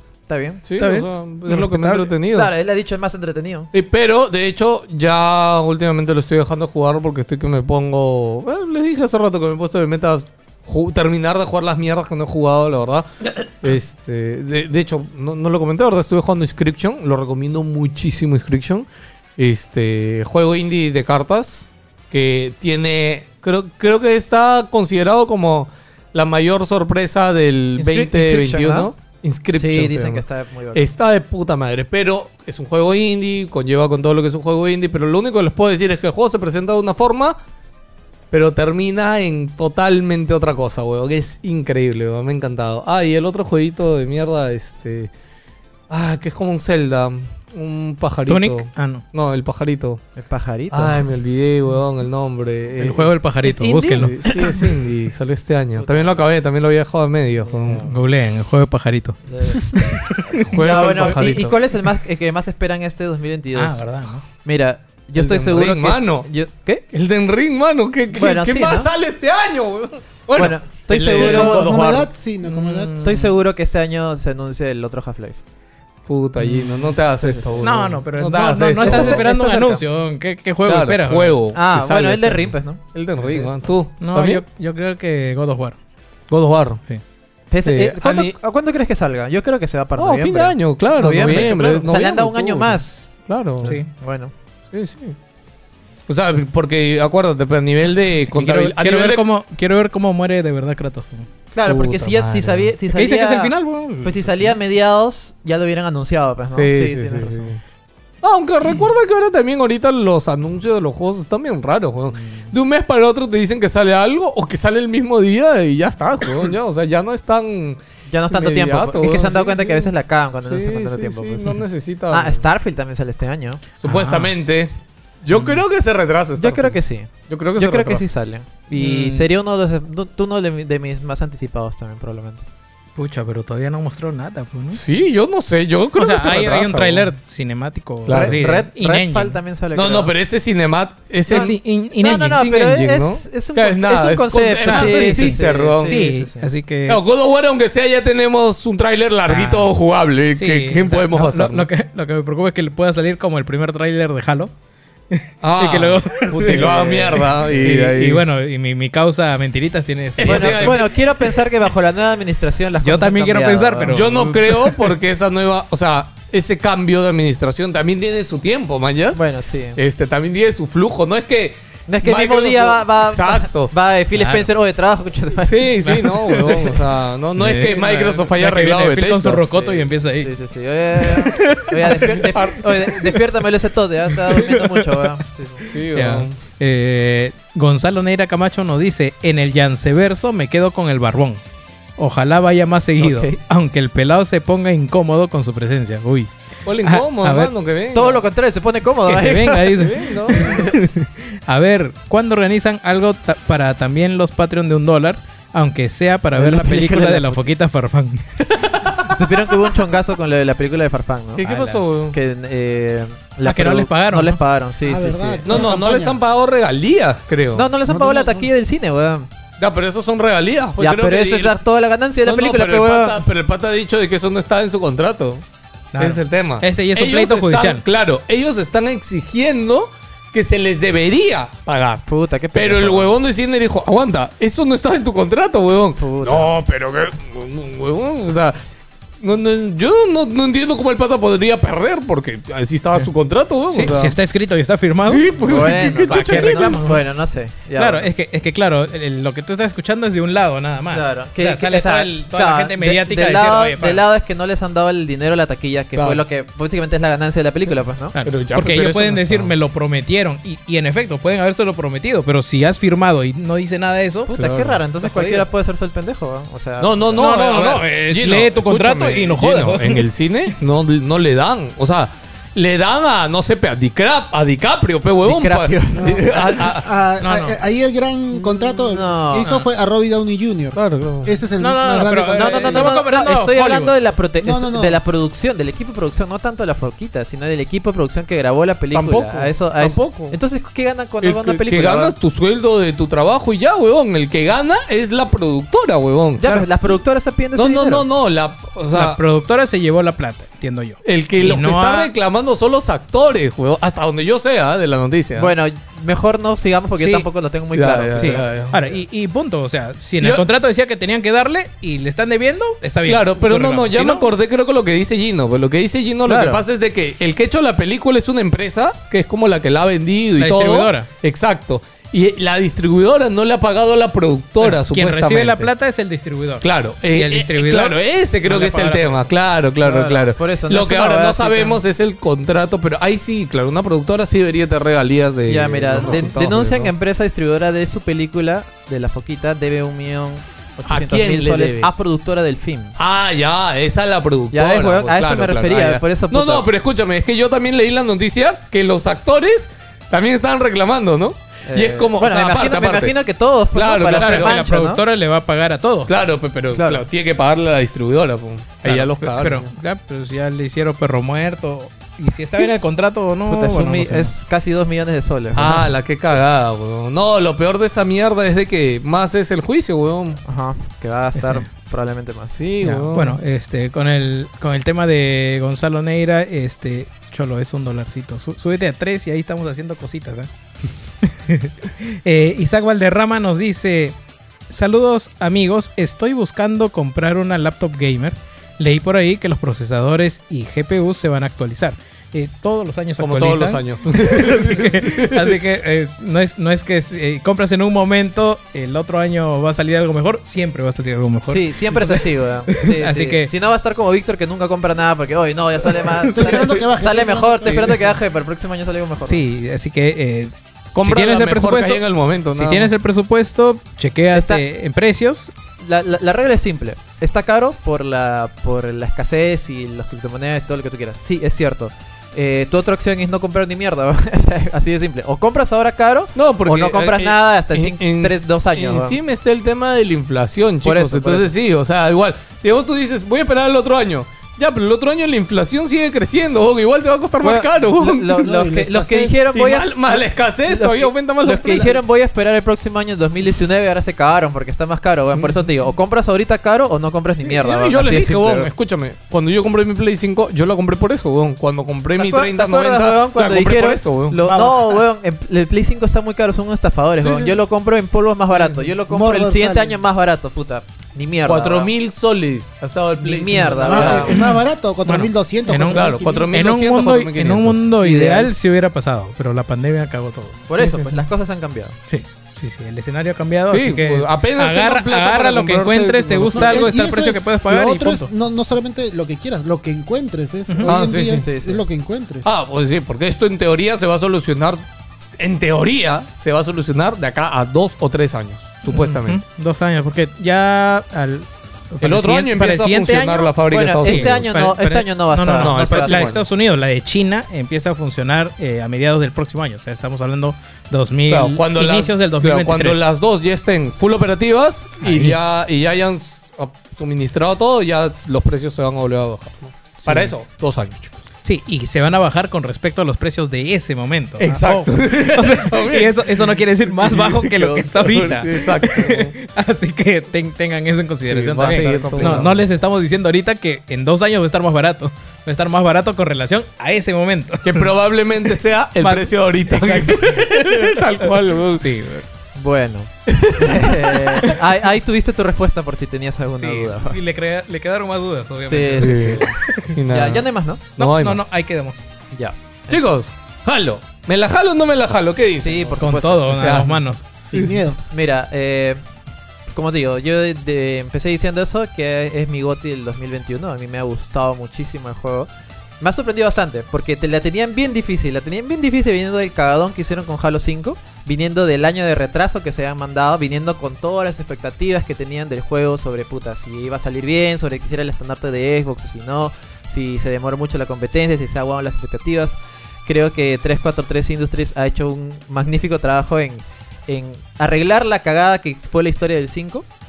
Está bien. Sí, Está o bien. sea, es lo que me ha Respetable. entretenido. Claro, él ha dicho es más entretenido. Y Eh, pero, de hecho, ya últimamente lo estoy dejando jugar porque estoy que me pongo. eh, les dije hace rato que me he puesto de metas ju- terminar de jugar las mierdas que no he jugado, la verdad. Este, de, de hecho, no, no lo comenté, la ¿verdad? Estuve jugando Inscription, lo recomiendo muchísimo Inscription. Este, juego indie de cartas que tiene, creo, creo que está considerado como la mayor sorpresa del Inscri- 2021. Inscription, ¿no? Inscription. Sí, se dicen llama. que está muy bueno. Está de puta madre, pero es un juego indie, conlleva con todo lo que es un juego indie, pero lo único que les puedo decir es que el juego se presenta de una forma, pero termina en totalmente otra cosa, weón. que Es increíble, weón, me ha encantado. Ah, y el otro jueguito de mierda, este... Ah, que es como un Zelda, un pajarito. Tunic. Ah, no. No, el pajarito. El pajarito. Ay, me olvidé, weón, el nombre. El Eh, juego del pajarito, ¿es indie? búsquenlo. eh, Sí, es indie, salió este año. También lo acabé, también lo había dejado a medio. weón. Googleen, el juego del pajarito. Juego Ya, del bueno, ¿y- ¿y, pajarito. cuál es el, más, el que más esperan este 2022? Ah, verdad, ¿no? Mira, El yo estoy de seguro Ring, que... es- mano. yo- ¿Qué? El Den Ring, mano. ¿Qué, qué- Bueno, qué sí, más ¿no? sale este año? weón? Bueno, Bueno, estoy el- seguro... el- Como Jugar. edad, sí, no, como edad. Estoy seguro que este año se anuncia el otro Half-Life. puta, Gino, no te hagas esto, weón. No, no, pero no, te no, hagas no esto. estás Está- esperando está un cerca. anuncio. ¿Qué, qué juego Claro, esperas? juego. Ah, que sale bueno, el de este Rim, año. pues, ¿no? El Den Ring, weón. ¿Tú? No, yo, ¿También? yo creo que God of War. God of War. Ese- eh, Sí, ¿cuándo, Ani- ¿a ¿Cuándo crees que salga? Yo creo que se va para No, noviembre. Oh, fin de año, claro. Noviembre. Noviembre, claro. Oh. noviembre, o sea, le han dado un año octubre. más. Claro. Sí. Sí, Bueno. sí. O sea, porque acuérdate, pero a nivel de Quiero, contabilidad. a quiero nivel ver de- cómo, quiero ver cómo muere de verdad Kratos. Claro, porque Puta si, ya, si, madre. sabía, si ¿Qué salía... dice que es el final, weón? Pues si salía a mediados, ya lo hubieran anunciado, pues, ¿no? Sí, sí, sí. tienes sí, razón. sí. Aunque recuerda que ahora también ahorita los anuncios de los juegos están bien raros, weón. Mm. De un mes para el otro te dicen que sale algo o que sale el mismo día y ya está, weón. Ya, o sea, ya no es tan... Ya no es tanto tiempo. pues. Inmediato, es que se han dado sí, cuenta que a sí. veces la cagan cuando no sí, se tanto sí, tiempo. sí, pues. no necesita... Ah, Starfield también sale este año. Supuestamente. Yo creo que se retrasa. Yo Starfield. creo que sí. Yo creo que Yo se creo que retrasa. sí sale. Y Mm. sería uno de, los, no- uno de mi- de mis más anticipados también, probablemente. Pucha, pero todavía no mostró nada, pues, ¿no? Sí, yo no sé. Yo creo o sea, que se hay, hay retrasa, un tráiler weón. cinemático. Claro. así de Red, in Redfall engine. también sale. No, creo. no, pero ese cinemat... Sí, Ese... sí, in- in No, no, engine. no, sin pero engine, es, ¿no? es un, Claro, con- nada, es un es con- concepto. es sí, un sí, teaser, sí, weón. Ah, Sí, sí, sí. así que. No, God of War, aunque sea, ya tenemos un tráiler Ah. larguito jugable. sí, que, ¿Qué o sea, podemos lo- lo- hacer? Lo, no? que, lo que me preocupa es que le pueda salir como el primer tráiler de Halo. Ah, y que luego. puta, y lo haga mierda. Y, Y, ahí- y bueno, y mi, mi causa mentiritas tiene. este Ese Bueno, te iba a bueno, quiero pensar que bajo la nueva administración las Yo cosas han también quiero cambiado, pensar, ¿no? pero- pues, yo no creo porque esa nueva, o sea, ese cambio de administración también tiene su tiempo, mañas. Bueno, sí. Este también tiene su flujo, no es que No es que el mismo Microsoft- día va, va, Exacto. va eh, Phil Claro. Spencer o de trabajo. concha de madre. Sí, sí, no, huevón, o sea, no, no es que Microsoft haya Ya que viene arreglado Phil con su Bethesda. rocoto y empieza ahí. Sí, sí, sí. Oye, oye, despier- desp- oye, de- despiértame, lo ese todo. Ya está durmiendo mucho, weón. Sí, sí. Sí, Ya. huevón. Eh, Gonzalo Neira Camacho nos dice: En el Yanceverso me quedo con el barbón. Ojalá vaya más seguido, Ok. aunque el pelado se ponga incómodo con su presencia. Uy, Ponle A- incómodo, a ver, mano, que venga. Todo lo contrario, se pone cómodo. que se ¿eh? venga, Que dice. venga, ¿no? A ver, ¿cuándo organizan algo ta- para también los Patreon de un dólar? Aunque sea para ver la película de la foquita Farfán. Supieron que hubo un chongazo con lo de la película de Farfán, ¿no? ¿Qué, qué pasó, huevón? Que, eh, la Ah, que no produ- les pagaron, No ¿no? les pagaron, sí, Ah, sí, sí. ¿verdad? No, no, no les han pagado regalías, creo. No, no les han No, pagado no, la no. taquilla del cine, weón. Ya, pero eso son regalías. pues, Ya, creo pero que esa es el- la- toda la ganancia de la No, no, película, pero, pero el weón. pata, pero el pata ha dicho de que eso no está en su contrato. Claro. Ese es el tema. Ese y es un Ellos pleito están- judicial. Claro, ellos están exigiendo que se les debería pagar. Puta, qué Pero el pendejo. huevón de Cine dijo, aguanta, eso no está en tu contrato, huevón. Puta. No, pero que... Huevón, o sea... no, no, yo no, no entiendo cómo el pata podría perder, porque así estaba su contrato, huevón. Sí, o sea. si está escrito y está firmado. Sí, porque Bueno, ¿qué, qué ¿para chucha qué quiere? reclamo? Bueno, no sé. ya, claro, bueno. es que, es que claro, el- el- lo que tú estás escuchando es de un lado nada más. Claro, que, que- que- sale o sea, toda, el- toda la claro, gente de- mediática del, diciendo, lado, "Oye, pa". del lado es que no les han dado el dinero a la taquilla, que Claro. fue lo que básicamente es la ganancia de la película, pues, ¿no? Claro, Pero ya, porque pero ellos eso pueden no decir, está. me lo prometieron. Y, y en efecto, pueden habérselo prometido. Pero si has firmado y no dice nada de eso. Puta, claro. qué raro. Entonces Está cualquiera jodido. puede hacerse el pendejo, ¿no? O sea, No, no, no. No, no, a ver, no, eh, lee tu contrato escúchame, y no jodas. en el cine no, no le dan. O sea, le dan a, no sé, pe, a, Dicrap- a DiCaprio, pe huevón. pa- eh, DiCaprio. a- a- a- Ah, No, ah, no. ah, Ahí el gran contrato No, que hizo no. fue a Robbie Downey Jr. Claro, claro. Ese es el No, no, más no, grande pero, Eh, contrato. No, no, no, no, Estamos no, no, hablando de estoy Hollywood. hablando de la, prote- No, no, no. de la producción, del equipo de producción, no tanto de la forquita, sino del equipo de producción que grabó la película. Tampoco, A eso, a eso. tampoco. Entonces, ¿qué ganan cuando El van a una que, película? que ganas tu sueldo de tu trabajo y ya, huevón. El que gana es la productora, huevón. Ya, pues, las productoras están pidiendo no, ese no, dinero. no, no. La, o sea, la productora se llevó la plata. entiendo yo. El que Y lo que no está ha- reclamando son los actores, huevón. Hasta donde yo sea ¿eh? de la noticia. Bueno, mejor no sigamos porque Sí. yo tampoco lo tengo muy Ya, claro. ya, Sí. ya, ya. Ahora, y, y punto. O sea, si en Yo- el contrato decía que tenían que darle y le están debiendo, está bien. Claro, pero Tú no, no, reclamas. ya Si me acordé creo que lo que dice Gino. Pues lo que dice Gino lo que Claro. pasa es de que el que ha hecho la película es una empresa que es como la que la ha vendido y La todo. distribuidora. Exacto. Y la distribuidora no le ha pagado a la productora, Quien supuestamente. recibe la plata es el distribuidor. Claro, Y eh, el eh, distribuidor. claro, ese creo no que le es el paga la tema. Claro, claro, Claro, claro. por eso, no Lo es que una ahora no verdad, sí, sabemos es el contrato, pero ahí sí, claro, una productora sí debería tener regalías de. Ya, mira, los de- resultados, denuncian que pero- empresa distribuidora de su película, de La Foquita, debe un millón ochocientos quién mil le soles debe? a productora del film. Ah, ya, esa es la productora. Ya ves, weón, pues, a eso me refería, ya. por eso, No, puta. no, pero escúchame, es que yo también leí la noticia que los actores también estaban reclamando, ¿no? y es Eh, como, Bueno, o sea, me, imagino, aparte, me aparte. imagino que todos. pues, Claro, ¿no? para Claro, hacer que la mancha, ¿no? productora le va a pagar a todos. Claro, pe- pero Claro. claro, tiene que pagarle a la distribuidora. pues. Ahí ya los Pero, cagaron. pero, ya, pero si ya le hicieron perro muerto. Y si está bien el contrato o no. Puta, es, bueno, un mi- no sé. es casi dos millones de soles. Ah, la que cagada, weón. No, lo peor de esa mierda es de que más es el juicio, weón. Ajá, que va a gastar Ese. probablemente más. Sí, Ya, weón. Bueno, este, con el, con el tema de Gonzalo Neira, este, cholo, es un dolarcito. Sú- súbete a tres y ahí estamos haciendo cositas, ¿eh? Eh, Isaac Valderrama nos dice: Saludos amigos, estoy buscando comprar una laptop gamer. Leí por ahí que los procesadores y GPU se van a actualizar. Eh, todos los años como todos actualizan. los años. así que, así que, eh, no, es, no es que eh, compras en un momento, el otro año va a salir algo mejor, siempre va a salir algo mejor. Sí, siempre es así, weón. Sí, Así sí. que- Si no va a estar como Víctor que nunca compra nada porque hoy no, ya sale más. Estoy esperando sale que baje, sale estoy mejor, estoy esperando esperando que que baje, pero el próximo año sale algo mejor. Sí, así que eh, Compra tienes la el mejor que presupuesto- hay en el momento, si nada tienes más. el presupuesto, chequea Está- en precios. La, la- la regla es simple. Está caro por la, por la escasez y las criptomonedas, todo lo que tú quieras. Sí, es cierto. Eh, tu otra opción es no comprar ni mierda. o sea, Así de simple. O compras ahora caro No, porque o no compras eh, nada hasta en- en en- 3, 2 años. weón. Encima está el tema de la inflación, chicos. Por eso, por Entonces sí, o sea, igual. Digamos, tú dices, voy a esperar el otro año. Ya, pero el otro año la inflación sigue creciendo, weón. Igual te va a costar Bueno, más caro, lo- weón. lo- No, los y la que- Los que escasez, dijeron Si voy a... mal- más la escasez, los todavía que- aumentan más Los los que dijeron voy a esperar el próximo año 2019 ahora se cagaron porque está más caro. weón. Por eso te digo, o compras ahorita caro o no compras ni mierda. Mm. Yo- weón. Yo Así le de dije, simple, weón, weón. escúchame, cuando yo compré mi Play 5, yo la compré por eso, weón. Cuando compré ¿Te mi acuer- te 3090, acuerdas, weón, la cuando compré dijeron por eso, weón. lo- no, Vamos. weón, el, el Play 5 está muy caro, son unos estafadores, Sí, weón. sí. Mm. Yo lo compro en polvo más barato, yo lo compro el Mordor siguiente sale. año más barato, puta. Ni mierda. 4000 soles ha estado el Play Ah, 5. Mierda, Ah, Más- verdad. es más barato, 4200. en un- Claro, 4500. En un 1200, mundo, 4500. en un mundo Ideal. ideal si hubiera pasado, pero la pandemia acabó todo. weón. Por eso, pues las cosas han cambiado. Sí, sí, sí, el escenario ha cambiado. Sí, así que pues, apenas tengo agarra, plata agarra para lo que comprarse encuentres, te los- gusta No, algo, y está el eso precio es- que puedes pagar Lo y otro punto. es no, no solamente lo que quieras, lo que encuentres. Es, hoy Ah, en sí, día sí, es, sí, es lo que encuentres. Ah, pues sí, porque esto en teoría se va a solucionar. En teoría se va a solucionar de acá a dos o tres años, supuestamente. Ujú, Dos años, porque ya al. El otro año para el empieza a siguiente funcionar año- la fábrica bueno, de Estados este Unidos. año Para- no, para- este año no va a No, estar. no, no, no, la- este la de año. Estados Unidos, la de China, empieza a funcionar eh, a mediados del próximo año. O sea, estamos hablando 2000, Claro, cuando las- inicios del claro, 2023. cuando las dos ya estén full operativas y Ahí. ya, y ya hayan s- a- suministrado todo, ya los precios se van a volver a bajar. ¿no? Para eso, dos años, chicos. Sí, y se van a bajar con respecto a los precios de ese momento. ¿no? Exacto. O sea, y eso, eso no quiere decir más bajo que lo que está ahorita. Exacto. Así que ten- tengan eso en consideración va a también. seguir No, complicado. no les estamos diciendo ahorita que en dos años va a estar más barato. Va a estar más barato con relación a ese momento. que probablemente sea el Más- precio de ahorita. Tal cual, weón. Sí, Bueno. Eh, ahí, ahí tuviste tu respuesta por si tenías alguna sí, duda. y le, crea- le quedaron más dudas, obviamente. Sí, sí, sí. Sí, nada. Ya, ya no hay más, ¿no? No No, no, hay no, más. ahí quedamos. Ya. Chicos, jalo. ¿Me la jalo o no me la jalo? ¿Qué dices? Sí, por Con supuesto. todo, a Ya. las manos. Sin miedo. Mira, eh, como te digo, yo de- de- empecé diciendo eso, que es mi GOTY del 2021. A mí me ha gustado muchísimo el juego. Me ha sorprendido bastante, porque te la tenían bien difícil. La tenían bien difícil viniendo del cagadón que hicieron con Halo 5, viniendo del año de retraso que se habían mandado, viniendo con todas las expectativas que tenían del juego sobre puta, si iba a salir bien, sobre que era el estandarte de Xbox o si no, si se demoró mucho la competencia, si se aguaron las expectativas. Creo que 343 Industries ha hecho un magnífico trabajo en en arreglar la cagada que fue la historia del 5